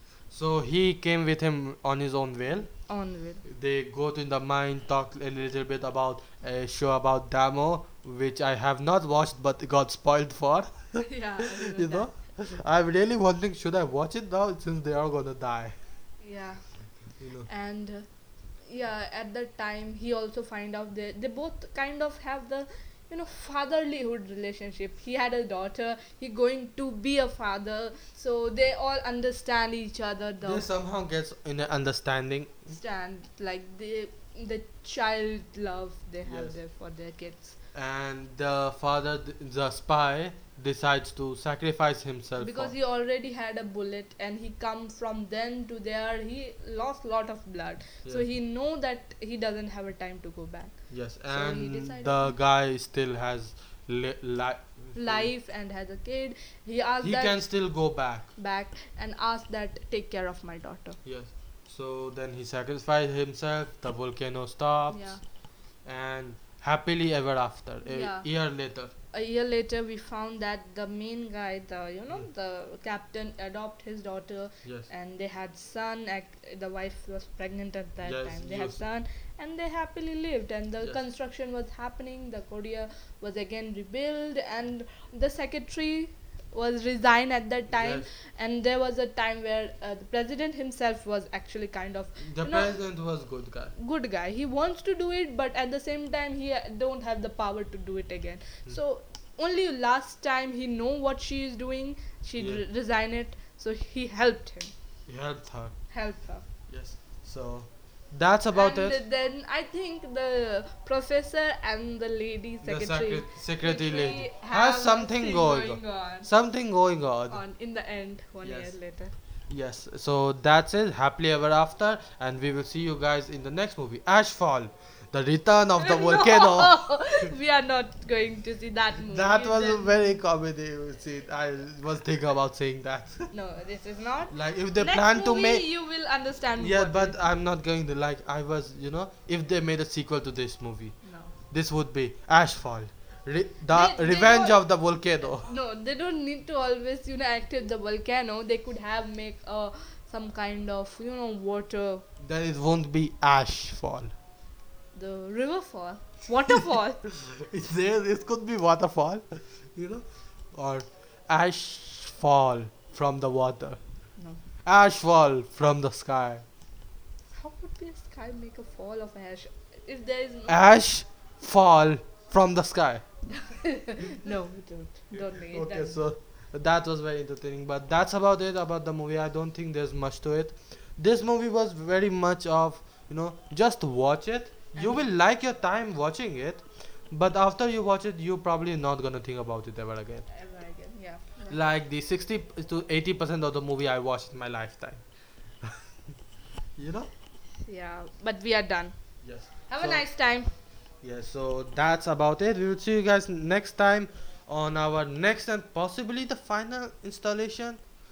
So he came with him on his own will. on with. They go to the mine, talk a little bit about a show about Damo, which I have not watched but got spoiled for. yeah. I you know, I'm really wondering should I watch it now since they are gonna die. Yeah. You know. and uh, yeah at that time he also find out that they both kind of have the you know fatherlyhood relationship he had a daughter he going to be a father so they all understand each other the They somehow gets in an understanding. stand like the the child love they have Yes. there for their kids and the father the spy decides to sacrifice himself because for- he already had a bullet and he come from then to there he lost lot of blood so Yeah. he know that he doesn't have a time to go back yes he and decided- the guy still has li- li- life and has a kid he Mm-hmm. asked he that can still go back back and asked that take care of my daughter. yes so then he sacrificed himself the volcano stops Yeah. and happily ever after a Yeah. year later A year later, we found that the main guy, the you know the captain, adopt his daughter, Hmm. yes and they had son. ac- The wife was pregnant at that Yes, time. They had yes. son, and they happily lived. And the Yes. construction was happening. The Korea was again rebuilt, and the secretary was resigned at that time. Yes. And there was a time where uh, the president himself was actually kind of the you know, president was good guy good guy he wants to do it but at the same time he uh, don't have the power to do it again Hmm. so only last time he know what she is doing she Yeah. re- resign it so he helped him he helped her help her yes so that's about and it then i think the professor and the lady the secretary secret- secretary literally lady have has something thing going, on. on, something going on on in the end one Yes. year later Yes, so that's it. Happily ever after, and we will see you guys in the next movie, Ashfall, the return of the volcano. no, we are not going to see that movie That was a then. very comedy scene. I was thinking about saying that. no this is not like if they Next plan to movie, make, you will understand yeah, what but it- I'm not going to like. I was, you know, if they made a sequel to this movie, no this would be Ashfall, re- the They- they Revenge don't- of the Volcano. no they don't need to always you know active the volcano they could have make uh, some kind of you know water Then it won't be Ashfall. the river fall waterfall It's there. It could be waterfall, you know, or ash fall from the water, no ash fall from the sky, how could be a sky make a fall of ash if there is no ash fall from the sky. no we don't don't need Okay, that so that was very entertaining, but that's about it about the movie. I don't think there's much to it. This movie was very much of you know just watch it. You will like your time watching it, but after you watch it, you're probably not gonna think about it ever again. Ever again, yeah, yeah. like the 60 p- to 80 percent of the movie I watched in my lifetime. you know? yeah but we are done Yes. have So- a nice time Yes, so that's about it. We will see you guys next time on our next and possibly the final installation.